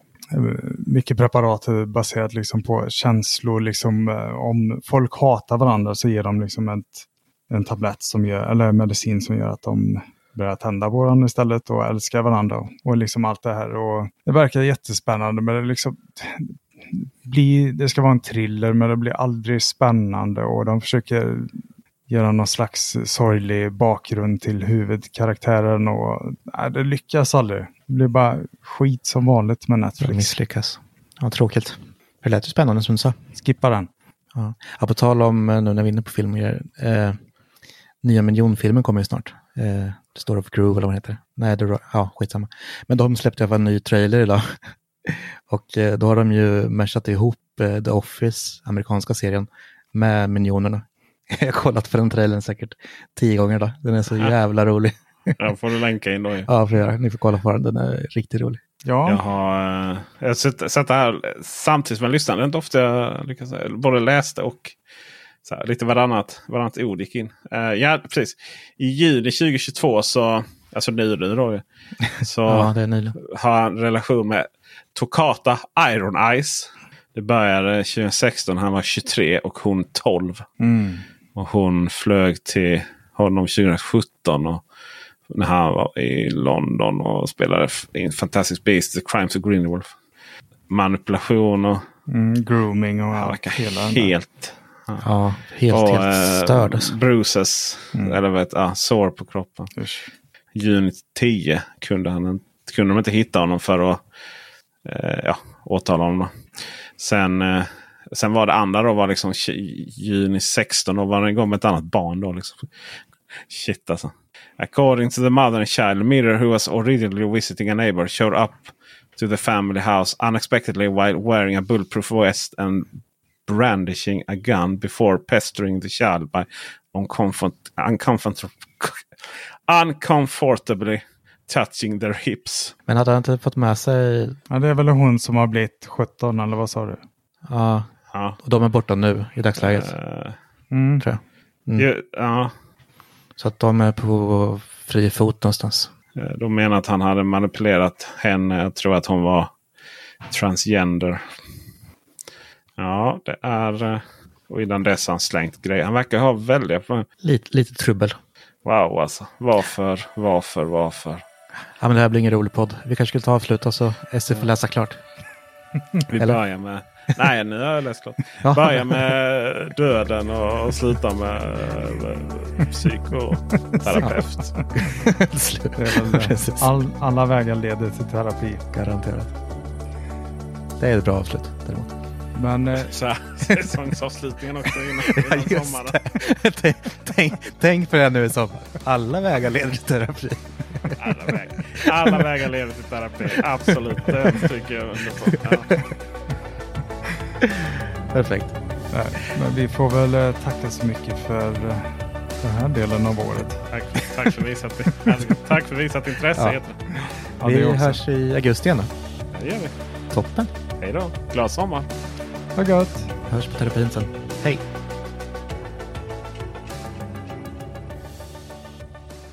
mycket preparat baserat liksom på känslor. Liksom, eh, om folk hatar varandra så ger de liksom ett, en tablett som gör, eller medicin som gör att de börjar tända på varandra istället och älskar varandra. Och liksom allt det här. Och det verkar jättespännande men det liksom blir, det ska vara en thriller men det blir aldrig spännande och de försöker göra någon slags sorglig bakgrund till huvudkaraktären och nej, det lyckas aldrig. Det blir bara skit som vanligt med Det Netflix. misslyckas. Ja, tråkigt. Det lät ju spännande som du sa. Skippa den. Ja. Ja, på tal om, eh, nu när vi är inne på film och grejer, eh, nya miljonfilmen kommer ju snart. Eh, The Story of Groove eller vad den heter. Nej, det, ja, skitsamma. Men de släppte i alla fall en ny trailer idag. och eh, då har de ju meshat ihop eh, The Office, amerikanska serien, med Minionerna. Jag har kollat på den trailern säkert tio gånger idag. Den är så jävla rolig. Ja, får du länka in då. ju. Ja, får. Ni får kolla på den. Den är riktigt rolig. Ja, Jag har, eh, jag har sett, sett det här samtidigt som jag lyssnade. Det är inte ofta jag lyckas, både läste och så här, lite varannat, varannat ord gick in. Eh, ja, precis. I juni 2022 så, alltså nu nu då, så Ja, det är nyligen. har han en relation med Tokata Iron Eyes. Det började 2016. Han var 23 och hon 12. mm. Och hon flög till honom 2017. Och när han var i London och spelade f- i Fantastic Beasts, The Crimes of Grindelwald. manipulation och Mm, grooming och allt. Hela helt... Ja, helt, och, helt eh, störd. Alltså. Bruises, eller vet, ah, sår på kroppen. Usch. Juni 10 kunde, han, inte- kunde de inte hitta honom för att eh, ja, åtala honom. Sen, eh, sen var det andra då var liksom juni 16. Då var han igång med ett annat barn. Då, liksom. Shit alltså. According to the mother and child, Mirror who was originally visiting a neighbor showed up to the family house unexpectedly while wearing a bulletproof vest and brandishing a gun before pestering the child by uncomfort, uncomfort, uncomfortably touching their hips. Men hade han inte fått med sig... Ja, det är väl hon som har blivit 17 eller vad sa du? Ja, Ja. och de är borta nu i dagsläget. Eh, Mm. Tror jag. Mm. ja, Så att de är på fri fot någonstans. eh, de menar att han hade manipulerat henne. Jag tror att hon var transgender. Ja, det är... eh, Och innan dess har han slängt grejer. Han verkar ha väldiga problem. Lite, lite trubbel. Wow alltså. Varför, varför, varför? Ja, men det här blir ingen rolig podd. Vi kanske skulle ta och avsluta så Essie får läsa klart. Vi Eller? börjar med... Nej, nu har jag läst klart. Ja. Börja med döden och, och sluta med, med psykoterapeut. All, alla vägar leder till terapi. Garanterat. Det är ett bra avslut däremot. Men eh, Så här, säsongsavslutningen också innan, innan sommaren. tänk, tänk, tänk på det nu i sommar. Alla vägar leder till terapi. Alla vägar, alla vägar leder till terapi. Absolut, det tycker jag under på. Ja. Perfekt. nej, men vi får väl eh, tacka så mycket för eh, den här delen av året. Tack, tack, för visat, tack för visat intresse. Ja. Ja, vi också. hörs i augusti igen då. Det gör vi. Toppen. Hej då. Glad sommar. Vad gött. Hörs på terapin sen. Hej.